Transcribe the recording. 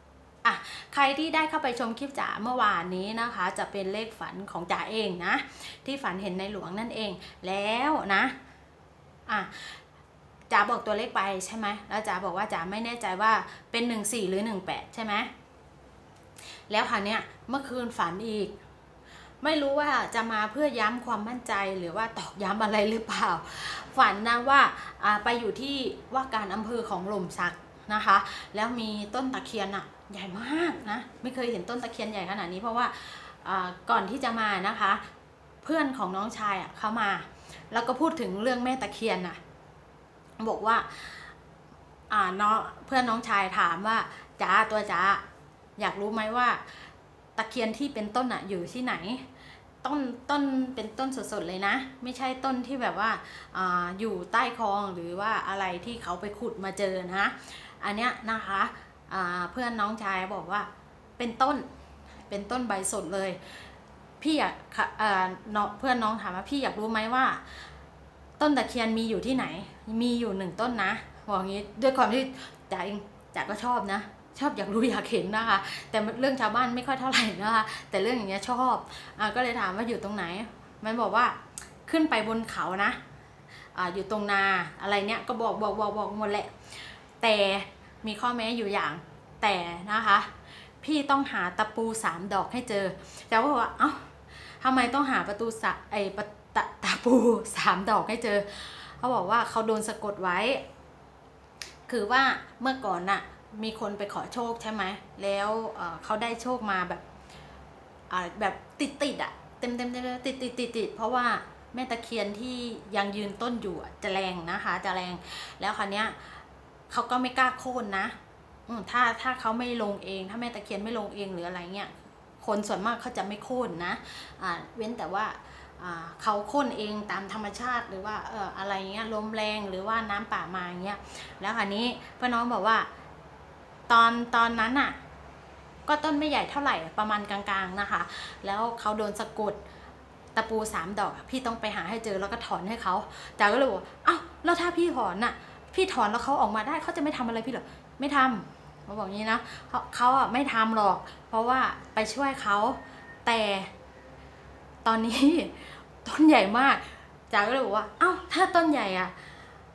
อะใครที่ได้เข้าไปชมคลิปจ๋าเมื่อวานนี้นะคะ จะเป็นเลขฝันของจ๋าเองนะ ที่ฝันเห็นในหลวงนั่นเองแล้วนะอะจ๋าบอกตัวเลขไปใช่ไหมแล้วจ๋าบอกว่าจ๋าไม่แน่ใจว่าเป็นหนึ่งสี่หรือหนึ่งแปดใช่ไหมแล้วคราวเนี้ยเมื่อคืนฝันอีก ไม่รู้ว่าจะมาเพื่อย้ำความมั่นใจหรือว่าตอกย้ำอะไรหรือเปล่า ฝันนะว่าอ่าไปอยู่ที่ว่าการอำเภอของหล่มสักนะคะ แล้วมีต้นตะเคียนอะ ใหญ่มากนะ ไม่เคยเห็นต้นตะเคียนใหญ่ขนาดนี้เพราะว่าก่อนที่จะมานะคะ เพื่อนของน้องชายอะเขามา แล้วก็พูดถึงเรื่องแม่ตะเคียนน่ะบอกว่าอ่าน้องเพื่อนน้องชายถามว่าจ๋าตัวจ๋าอยากรู้ไหมว่า ตะเคียนที่เป็นต้นอะอยู่ที่ไหน ต้นต้นเป็นต้นสดๆเลยนะ ไม่ใช่ต้นที่แบบว่าอ่าอยู่ใต้คลองหรือว่าอะไรที่เขาไปขุดมาเจอนะ อันเนี้ยนะคะ เพื่อนน้องชายบอกว่าเป็นต้นเป็นต้นใบสดเลย พี่อยากเพื่อนน้องถามว่าพี่อยากรู้ไหมว่า ต้นตะเคียนมีอยู่ที่ไหน มีอยู่หนึ่งต้นนะบอกงี้ด้วยความที่จ๋าเองจ๋าก็ชอบนะ ชอบอยากรู้อยากเห็นนะคะ แต่เรื่องชาวบ้านไม่ค่อยเท่าไหร่นะคะแต่เรื่องอย่างเงี้ยชอบอก็เลยถามว่าอยู่ตรงไหน มันบอกว่าขึ้นไปบนเขานะอาอยู่ตรงนาอะไรเนี้ยก็บอกบอกบอกบอกหมดแหละแต่ มีข้อแม้อยู่อย่างแต่นะคะ พี่ต้องหาตะปูสามดอกให้เจอ แต่ว่าบอกว่าเอ้าทำไมต้องหาประตูสะไอประตะตะปูสามดอกให้เจอ เขาบอกว่าเขาโดนสะกดไว้ คือว่าเมื่อก่อนน่ะมีคนไปขอโชคใช่ไหม แล้วเเขาได้โชคมาแบบแบบติดติดอะเต็มเต็มเต็มติดติดติดติดเพราะว่าแม่ตะเคียนที่ยังยืนต้นอยู่จะแรงนะคะ จะแรงแล้วคราวเนี้ย เขาก็ไม่กล้าโค่นนะถ้าถ้าเขาไม่ลงเอง ถ้าแม่ตะเคียนไม่ลงเองหรืออะไรเงี้ยคนส่วนมากเขาจะไม่โค่นนะอ่าเว้นแต่ว่าอ่าเขาโค่นเองตามธรรมชาติหรือว่าเอออะไรเงี้ยลมแรงหรือว่าน้ำป่ามาเงี้ยแล้วคราวนี้พ่อน้องบอกว่า ตอนตอนนั้นอะ ก็ต้นไม่ใหญ่เท่าไหร่ประมาณกลางๆนะคะ แล้วเขาโดนสะกดตะปูสามดอก พี่ต้องไปหาให้เจอแล้วก็ถอนให้เขาจ๋าก็เลยบอกว่าอ้าวแล้วถ้าพี่ถอนน่ะ พี่ถอนแล้วเขาออกมาได้เขาจะไม่ทำอะไรพี่หรอไม่ทำเขาบอกงี้นะเขาเขาอะไม่ทำหรอก เพราะว่าไปช่วยเขาแต่ ตอนนี้ต้นใหญ่มากจ๋าก็เลยบอกว่า เอ้า ถ้าต้นใหญ่อะ